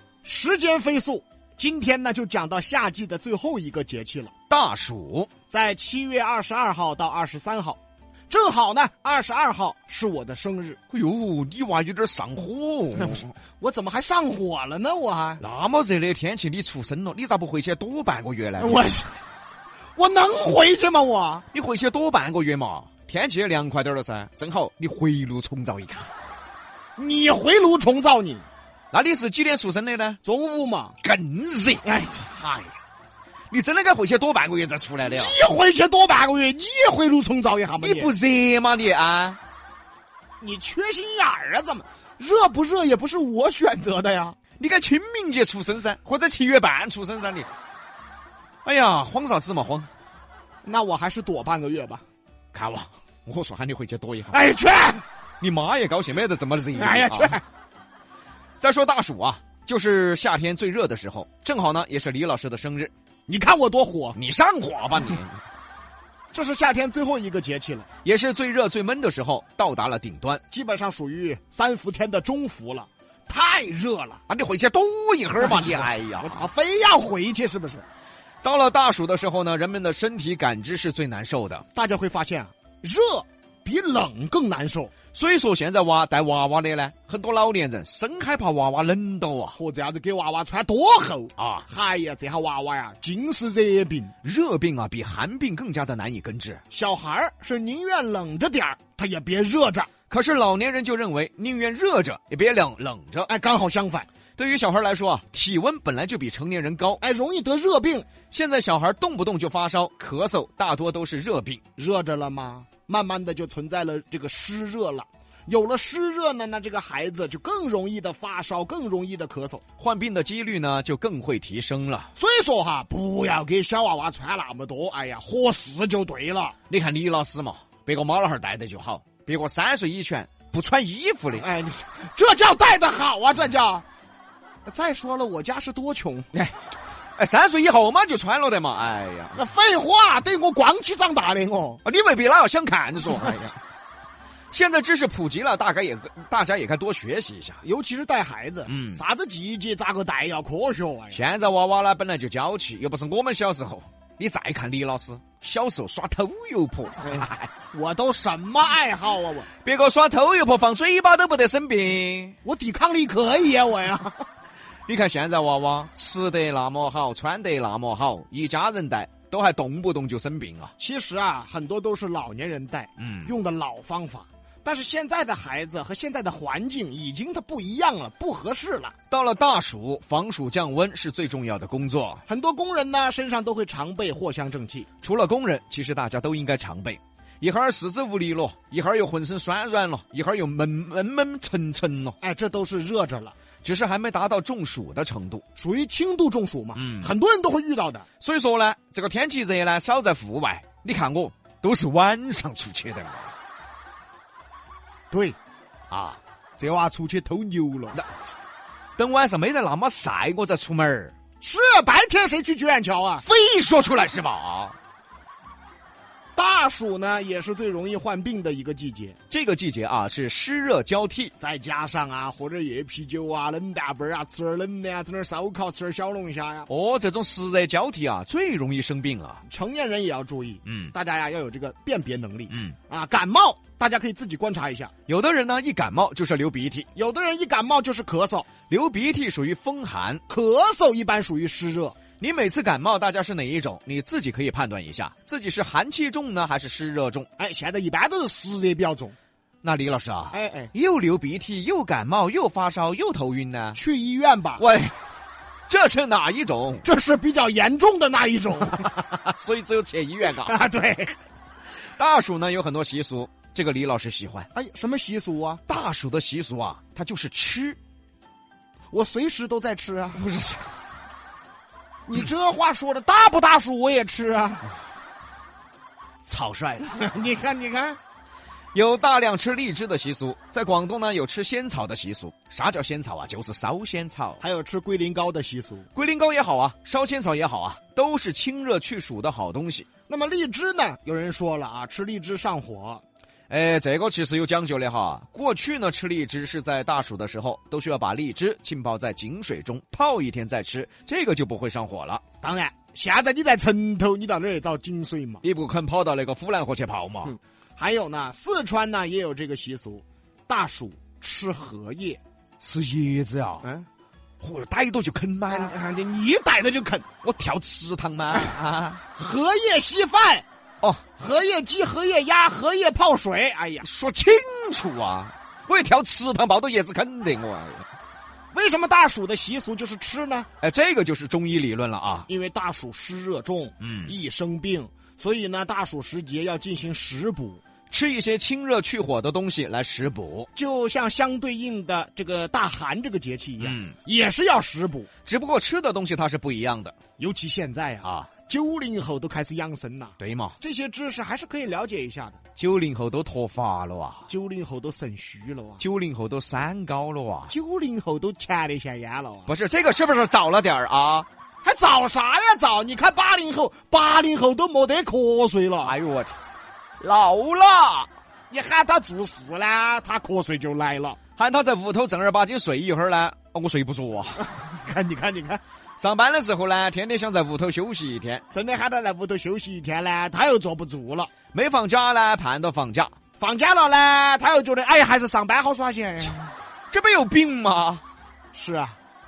时间飞速，今天呢就讲到夏季的最后一个节气了，大暑。在七月二十二号到二十三号，正好呢二十二号是我的生日，哎呦，你娃有点上火 哦。我怎么还上火了呢？我还那么热的天气，你出生了，你咋不回去躲半个月呢？哎我 我能回去吗？我你回去躲半个月嘛，天气也凉快点了噻，正好你回炉重造一下。你回炉重造你，那你是几点出生的呢？中午嘛，更热，哎嗨，你真的该回去躲半个月再出来的呀？你回去多半个月，你也回炉重造一下嘛？你不热吗你啊？你缺心眼儿啊？怎么热不热也不是我选择的呀？你该清明节出生噻，或者七月半出生噻你。哎呀，慌啥子嘛慌？那我还是躲半个月吧。看我，我说喊你回去躲一下，哎去，你妈也高兴没得这么热。哎呀啊去，再说大暑啊，就是夏天最热的时候，正好呢也是李老师的生日，你看我多火！啊你上火吧 你！这是夏天最后一个节气了，也是最热最闷的时候到达了顶端基本上属于三伏天的中伏了，太热了。啊！你回去躲一会儿吧你！ 哎呀我，操，非要回去是不是？到了大暑的时候呢，人们的身体感知是最难受的，大家会发现啊，热比冷更难受。所以说现在娃带娃娃的呢，很多老年人生害怕娃娃冷到啊和这样子给娃娃穿多厚？啊！哎呀，这下娃娃呀，尽是热病。热病啊，比寒病更加的难以根治。小孩儿是宁愿冷着点儿，他也别热着。可是老年人就认为，宁愿热着也别冷冷着。哎，刚好相反，对于小孩来说啊，体温本来就比成年人高，哎，容易得热病。现在小孩动不动就发烧、咳嗽，大多都是热病。热着了吗？慢慢的就存在了这个湿热了。有了湿热呢，那这个孩子就更容易的发烧，更容易的咳嗽。患病的几率呢就更会提升了。所以说哈，不要给小娃娃穿那么多，哎呀，合适就对了。你看李老师嘛，别个妈老汉儿带得就好，别个三岁以前不穿衣服 的。哎，你说这叫带的好啊，这叫。再说了，我家是多穷，哎，哎，三岁以后嘛就穿了的嘛。哎呀，那废话，等于我光起长大的我。啊你未必哪要想看说。哎呀，现在知识普及了，大概也大家也该多学习一下。尤其是带孩子，嗯啥子季节咋个带要科学哎呀。现在娃娃呢本来就娇气，又不是我们小时候。你再看李老师，小时候耍偷油婆，我都什么爱好啊我？哎别个耍偷油婆放嘴巴都不得生病。我抵抗力可以啊我呀。你看现在娃娃吃得那么好，穿得那么好，一家人带都还动不动就生病啊。其实啊，很多都是老年人带嗯，用的老方法，但是现在的孩子和现在的环境已经它不一样了，不合适了。到了大暑，防暑降温是最重要的工作。很多工人呢身上都会常备藿香正气，除了工人，其实大家都应该常备。一会儿四肢无力了，一会儿又浑身酸软了，一会儿又闷闷闷沉沉了，哎，这都是热着了，只是还没达到中暑的程度。属于轻度中暑嘛，嗯很多人都会遇到的。所以说呢，这个天气热呢，少在户外。你看我都是晚上出去的对，啊，这娃出去偷牛了，等晚上没得那么晒，我再出门儿。是白天谁去居远桥啊？非说出来是吧？大暑呢也是最容易患病的一个季节，这个季节啊是湿热交替，再加上啊喝点夜啤酒啊，冷淡杯儿啊，吃点冷的啊，整点烧烤，吃点小龙虾呀、哦，这种湿热交替啊最容易生病啊。成年人也要注意。嗯大家呀要有这个辨别能力嗯，啊。感冒大家可以自己观察一下，有的人呢一感冒就是流鼻涕，有的人一感冒就是咳嗽，流鼻涕属于风寒。咳嗽一般属于湿热，你每次感冒，大家是哪一种？你自己可以判断一下，自己是寒气重呢，还是湿热重？哎，现在一般都是湿热比较重，那李老师啊，哎哎，又流鼻涕，又感冒，又发烧，又头晕呢？去医院吧，喂，这是哪一种？ 这是比较严重的那一种所以只有去医院嘎。啊。对，大暑呢有很多习俗，这个李老师喜欢。哎，什么习俗啊？大暑的习俗啊，它就是吃，我随时都在吃啊。不是。你这话说的大不大暑我也吃啊。草率了。 你看，你看，有大量吃荔枝的习俗，在广东呢有吃仙草的习俗。啥叫仙草啊？就是烧仙草，还有吃龟苓膏的习俗。龟苓膏也好啊，烧仙草也好啊，都是清热去暑的好东西。那么荔枝呢？有人说了啊，吃荔枝上火，哎，这个其实有讲究的哈。过去呢，吃荔枝是在大暑的时候，都需要把荔枝浸泡在井水中泡一天再吃，这个就不会上火了。当然，现在你在城头，你到哪儿去找井水嘛？你不肯跑到那个湖南河去泡嘛？嗯还有呢，四川呢也有这个习俗，大暑吃荷叶。吃椰子啊，嗯，嚯、逮到就啃哎吗？哎你你逮了就啃，我跳池塘吗？啊，荷叶稀饭、哦，荷叶鸡、荷叶鸭、荷叶泡水。哎呀，说清楚啊！我一跳池塘抱到椰子啊啃的我。为什么大暑的习俗就是吃呢？哎，这个就是中医理论了啊。因为大暑湿热重，嗯易生病，所以呢，大暑时节要进行食补，吃一些清热去火的东西来食补。就像相对应的这个大寒这个节气一样，嗯，也是要食补。只不过吃的东西它是不一样的尤其现在啊，啊，九零后都开始养生了，对嘛？这些知识还是可以了解一下的。九零后都脱发了啊，九零后都肾虚了啊，九零后都三高了 啊。九零后都前列腺炎了啊，不是这个是不是早了点儿啊？还早啥呀早？你看八零后，八零后都没得瞌睡了，哎呦我天，老了，你喊他做事呢，他瞌睡就来了。喊他在屋头正儿八经睡一会儿呢，哦我睡不着啊。看，你看，你看，上班的时候呢，天天想在屋头休息一天，真的喊他来屋头休息一天呢，他又坐不住了。没放假呢，盼到放假，放假了呢，他又觉得哎呀，还是上班好耍些。这不有病吗？是啊，